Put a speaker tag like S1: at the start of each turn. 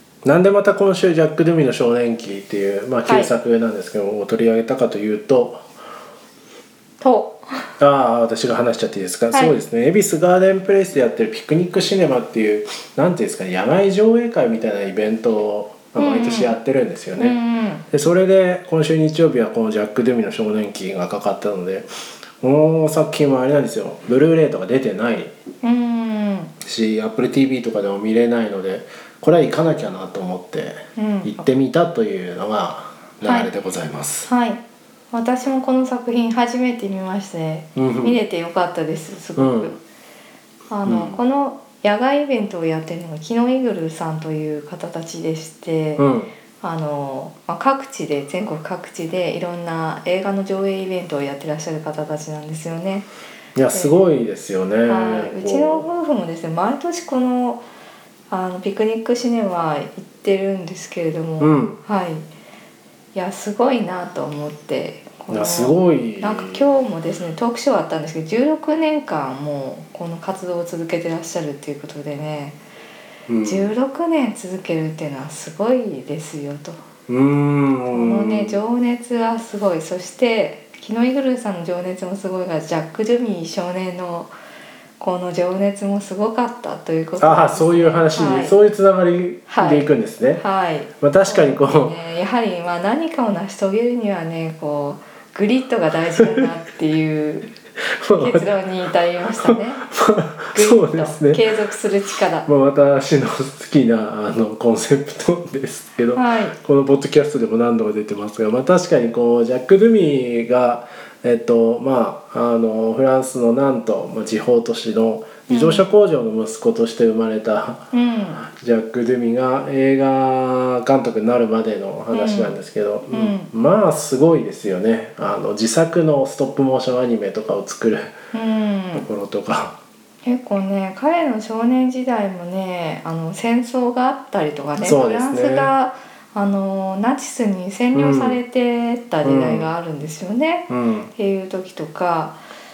S1: なんでまた今週ジャック・ドゥミの少年期っていう、まあ、旧作なんですけど、を取り上げたかというと、
S2: と
S1: ああ、私が話しちゃっていいですか。
S2: はい
S1: そうですね。恵比寿ガーデンプレイスでやってるピクニックシネマっていう、なんていうんですかね、野外上映会みたいなイベントを、まあ毎年やってるんですよね。
S2: うん
S1: でそれで今週日曜日はこのジャック・ドゥミの少年期がかかったのでこの作品はあれなんですよブルーレイとか出てない
S2: うんうん
S1: し AppleTV とかでも見れないのでこれは行かなきゃなと思って
S2: うん
S1: 行ってみたというのが流れでございます、
S2: はい私もこの作品初めて見まして
S1: うんうん
S2: 見れてよかったですすごく、
S1: うん
S2: あの、
S1: うん
S2: この野外イベントをやってるのがキノイグルさんという方たちでして、
S1: うん
S2: あのまあ、各地で全国各地でいろんな映画の上映イベントをやってらっしゃる方たちなんですよね、
S1: いやすごいですよね、
S2: はい、うちの
S1: こ
S2: 夫婦もですね毎年このあのピクニックシネマ行ってるんですけれども、
S1: うん
S2: はいいやすごいなと思ってこ
S1: うい
S2: の
S1: やすごい
S2: なんか今日もですねトークショーあったんですけど16年間もうこの活動を続けてらっしゃるっていうことでね、
S1: うん
S2: 16年続けるっていうのはすごいですよと、
S1: うん
S2: このね情熱はすごいそしてキノイグルーさんの情熱もすごいがジャック・ジュミー少年のこの情熱もすごかったということ
S1: ああそういう話、
S2: はい
S1: そういうつながりでいくんですね、
S2: はい
S1: まあ、確かにこう、
S2: ね、やはりまあ何かを成し遂げるにはねこうグリッドが大事だなっていう結論に至りましたね。グリ
S1: そう
S2: ッ
S1: で
S2: ド
S1: すね
S2: 継続する力。
S1: まあ、私の好きなあのコンセプトですけど、
S2: はい。
S1: このポッドキャストでも何度も出てますが、まあ、確かにこうジャック・ドゥミーが、えっとまあ、あのフランスのなんとまあ地方都市の自動車工場の息子として生まれた、
S2: うん。
S1: ジャック・ドゥミーが映画監督になるまでの話なんですけど、
S2: うんうん
S1: うんまあすごいですよねあの自作のストップモーションアニメとかを作る
S2: う
S1: と
S2: ん。
S1: ころとか。
S2: 結構ね彼の少年時代もねあの戦争があったりとかね
S1: そう
S2: フ
S1: です
S2: ラ
S1: ね
S2: ンスがあのナチスに占領されてた時代があるんですよね。
S1: うん
S2: っていう時とか